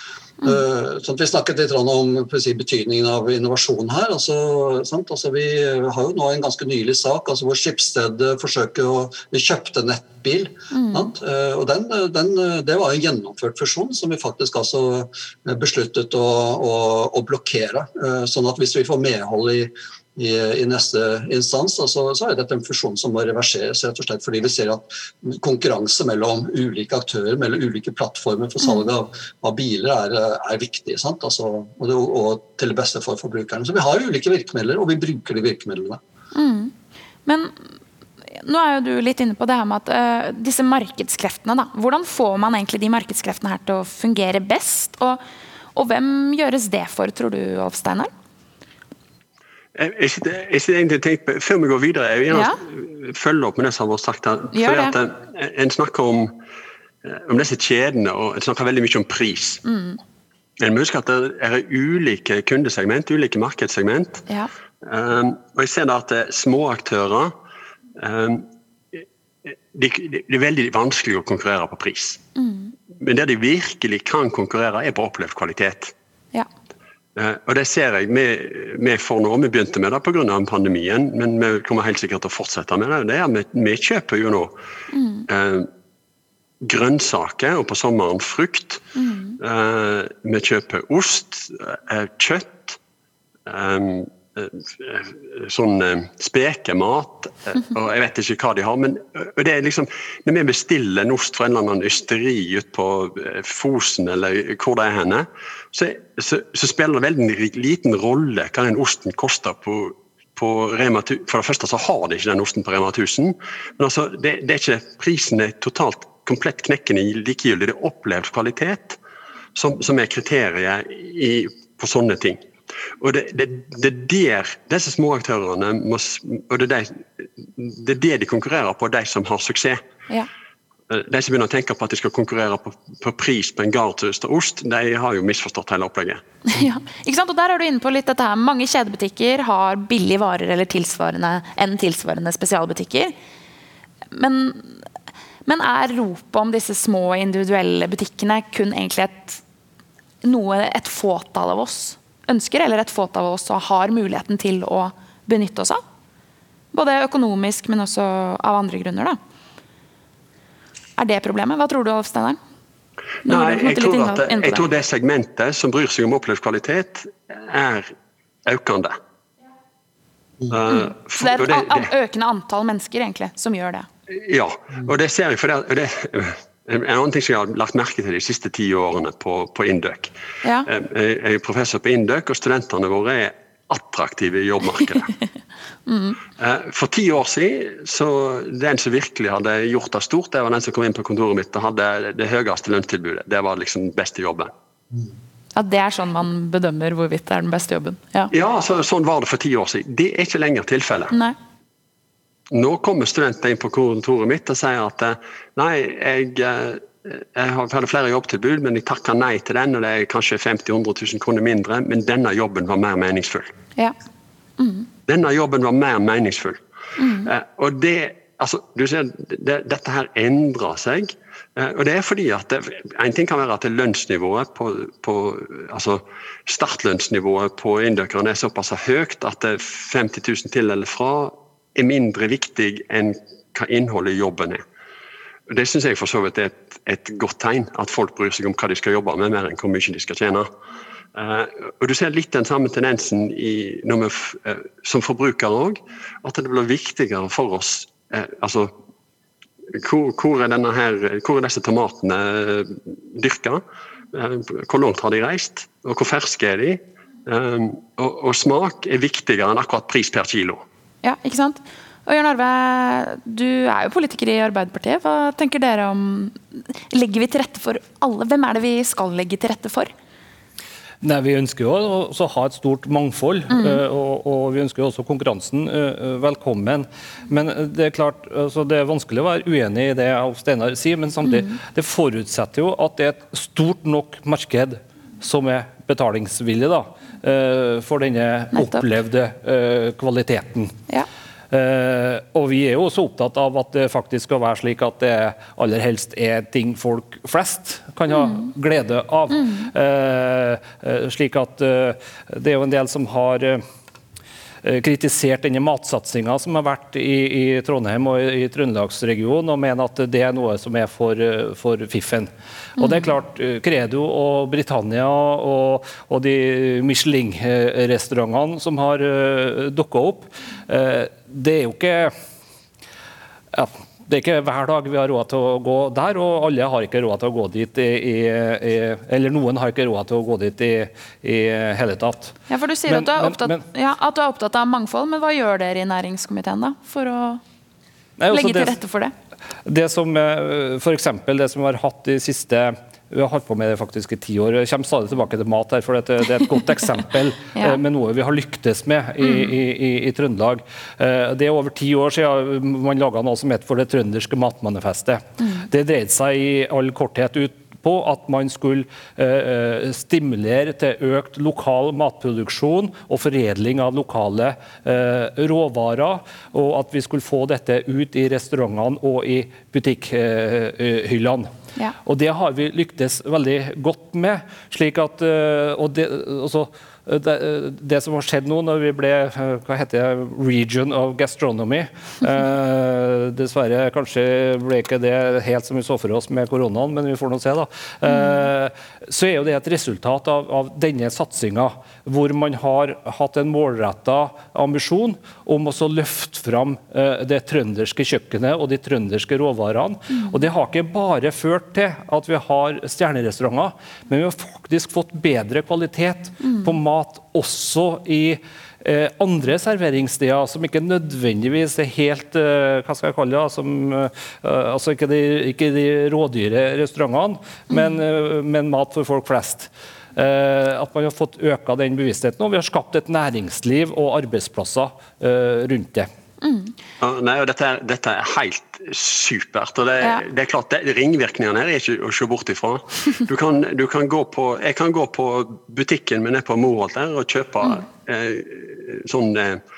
Mm. sånn vi snakket litt om si, betydningen av innovasjon her. Altså, sant? Altså, vi har jo nå en ganske nylig sak altså, hvor Skipsted forsøker å Vi kjøpte nettbil. Sant? Uh, og den, den, det var en gjennomført fusjon som vi faktisk altså besluttet å, å, å blokkere. Uh, sånn at hvis vi får medhold i i, i neste instans, altså, så er dette en fusjon som må reverseres. rett og slett Fordi vi ser at konkurranse mellom ulike aktører, mellom ulike plattformer for salg av, av biler, er, er viktig. Altså, og, det, og til det beste for forbrukerne. Så vi har ulike virkemidler, og vi bruker de virkemidlene. Men nå er jo du litt inne på det her med at uh, disse markedskreftene, da. Hvordan får man egentlig de markedskreftene her til å fungere best? Og, og hvem gjøres det for, tror du, Olf Steinar? Jeg, sitter, egentlig tenkt på, Før vi går videre, jeg vil gjerne følge opp med det som har vært sagt her. Fordi at eh, En snakker om, eh, om disse kjedene, og en snakker veldig mye om pris. En må huske at det er ulike kundesegment, ulike markedssegment. Ja. Um, og jeg ser da at små aktører um, de, de, det er veldig vanskelig å konkurrere på pris. Men der de virkelig kan konkurrere, er på opplevd kvalitet. Eh, og det ser jeg vi, vi får nå. Vi begynte med det pga. pandemien, men vi kommer helt sikkert til å fortsette med det. det er, vi, vi kjøper jo nå eh, grønnsaker, og på sommeren frukt. Eh, vi kjøper ost, eh, kjøtt, eh, sånn eh, spekemat, eh, og jeg vet ikke hva de har. Men det er liksom, når vi bestiller en ost fra en eller annen ysteri ute på eh, Fosen eller hvor det er henne, så, så, så spiller det veldig liten rolle hva den osten koster på på Rema, 1000. for det første så har de ikke den osten på Rema 1000. Men altså, det, det er ikke, prisen er totalt komplett knekkende likegyldig. Det er opplevd kvalitet som, som er kriteriet i, på sånne ting. Og det, det, det er der disse små aktørene må, og det er, de, det er det de konkurrerer på, de som har suksess. ja. Eh, De som begynner å tenke på at de skal konkurrere på, på pris på en gardtust og ost, de har jo misforstått hele opplegget. ja. Ikke sant? Og der er du inne på litt dette her. Mange kjedebutikker har billige varer eller tilsvarende enn tilsvarende spesialbutikker. Men, men er ropet om disse små individuelle butikkene kun egentlig et, noe et fåtall av oss ønsker, eller et fåtall av oss har muligheten til å benytte oss av? Både økonomisk, men også av andre grunner. da. Er det problemet? Hva tror du, Alf Steinar? Nei, jeg tror, at, jeg tror det segmentet som bryr seg om opplevd kvalitet, er økende. Uh, Så det er et økende antall mennesker egentlig som gjør det. Ja, og det ser jeg for det, det en annen ting som jeg har lagt merke til de siste ti årene på, på Indøk. Ja. Eh, Jeg er professor på Indøk, og studentene våre er attraktive i jobbmarkedet. mm. For ti år siden så den som virkelig hadde gjort det stort, det var den som kom inn på kontoret mitt og hadde det høyeste lønnstilbudet. Det var liksom den beste jobben. Ja, Det er sånn man bedømmer hvorvidt det er den beste jobben. Ja. Ja, så, Sånn var det for ti år siden. Det er ikke lenger tilfellet. Nå kommer studenter inn på kontoret mitt og sier at eh, nei, jeg, eh, jeg hadde flere jobbtilbud, men jeg takka nei til den, og det er kanskje 50 000-100 000 kroner mindre, men denne jobben var mer meningsfull. Ja. Denne jobben var mer meningsfull. Eh, og det, altså, du ser, det, dette her endrer seg. Eh, og det er fordi at det, En ting kan være at lønnsnivået på, på altså Startlønnsnivået på indøkerne er såpass høyt at 50 000 til eller fra er mindre viktig enn hva innholdet i jobben er. Det syns jeg for så vidt er et, et godt tegn, at folk bryr seg om hva de skal jobbe med, mer enn hvor mye de skal tjene. Uh, og Du ser litt den samme tendensen i, vi, eh, som forbrukere òg. At det blir viktigere for oss uh, altså, hvor, hvor, er her, hvor er disse tomatene dyrka? Hvor langt har de reist? Og hvor ferske er de? Og, og smak er viktigere enn akkurat pris per kilo. Ja, ikke sant? Og Jørn Arve, du er jo politiker i Arbeiderpartiet. Hva tenker dere om Legger vi til rette for alle? Hvem er det vi skal legge til rette for? Nei, Vi ønsker jo å ha et stort mangfold, mm. og, og vi ønsker jo også konkurransen eh, velkommen. Men det er klart, altså det er vanskelig å være uenig i det Steinar sier, men samtidig, det forutsetter jo at det er et stort nok marked som er betalingsvillig da, eh, for denne opplevde eh, kvaliteten. Ja. Eh, og vi er jo også opptatt av at det faktisk skal være slik at det aller helst er ting folk flest kan ha glede av. Eh, eh, slik at eh, det er jo en del som har eh, eh, kritisert denne matsatsinga som har vært i, i Trondheim og i, i Trøndelagsregionen, og mener at det er noe som er for, eh, for fiffen. Og det er klart, eh, Credo og Britannia og, og de Michelin-restaurantene som har dukka opp, eh, det er jo ikke ja, det er ikke hver dag vi har råd til å gå der, og alle har ikke råd til å gå dit i, i, Eller noen har ikke råd til å gå dit i, i hele tatt. Ja, for Du sier Men- at, du opptatt, men- ja, at du er opptatt av mangfold, men hva gjør dere i næringskomiteen da, for å Nei, altså legge til rette for det? Det som, f.eks. for eksempel, det som vi har hatt de siste vi har holdt på med det faktisk i ti år. Jeg kommer stadig tilbake til mat, her, for det, er et godt eksempel Ja. eh, med noe vi har lyktes med i, i, i, i Trøndelag. Eh, Det er over ti år siden man laga noe som het for det trønderske matmanifestet. Det dreide seg i all korthet ut på at man skulle eh, eh, stimulere til økt lokal matproduksjon og foredling av lokale eh, råvarer, og at vi skulle få dette ut i restaurantene og i butikkhyllene. Ja. Og det har vi lyktes veldig godt med. slik at, eh, og det, altså, det, det som har skjedd nå når vi ble eh, hva heter det, region of gastronomy eh, Dessverre kanskje ble ikke det helt som vi så for oss med koronaen, men vi får nå se. da. Eh, så er jo det et resultat av, av denne satsinga, hvor man har hatt en målretta ambisjon om å løfte fram eh, det trønderske kjøkkenet og de trønderske råvarene. Og det har ikke bare ført til at vi har stjernerestauranter, men vi har faktisk fått bedre kvalitet på mat også i eh, andre serveringssteder som ikke nødvendigvis er helt eh, hva skal jeg kalle det, som, eh, altså ikke de, ikke de rådyre restaurantene, men, mm. men mat for folk flest. Eh, at man har fått øka den bevisstheten, og vi har skapt et næringsliv og arbeidsplasser rundt det. Ja, nei, og dette, er, dette er helt supert. og det, Ja. det er klart, det, Ringvirkningene her er ikke å se bort ifra. Du kan, du kan gå på, jeg kan gå på butikken min nede på Moholt og kjøpe eh, sånn eh,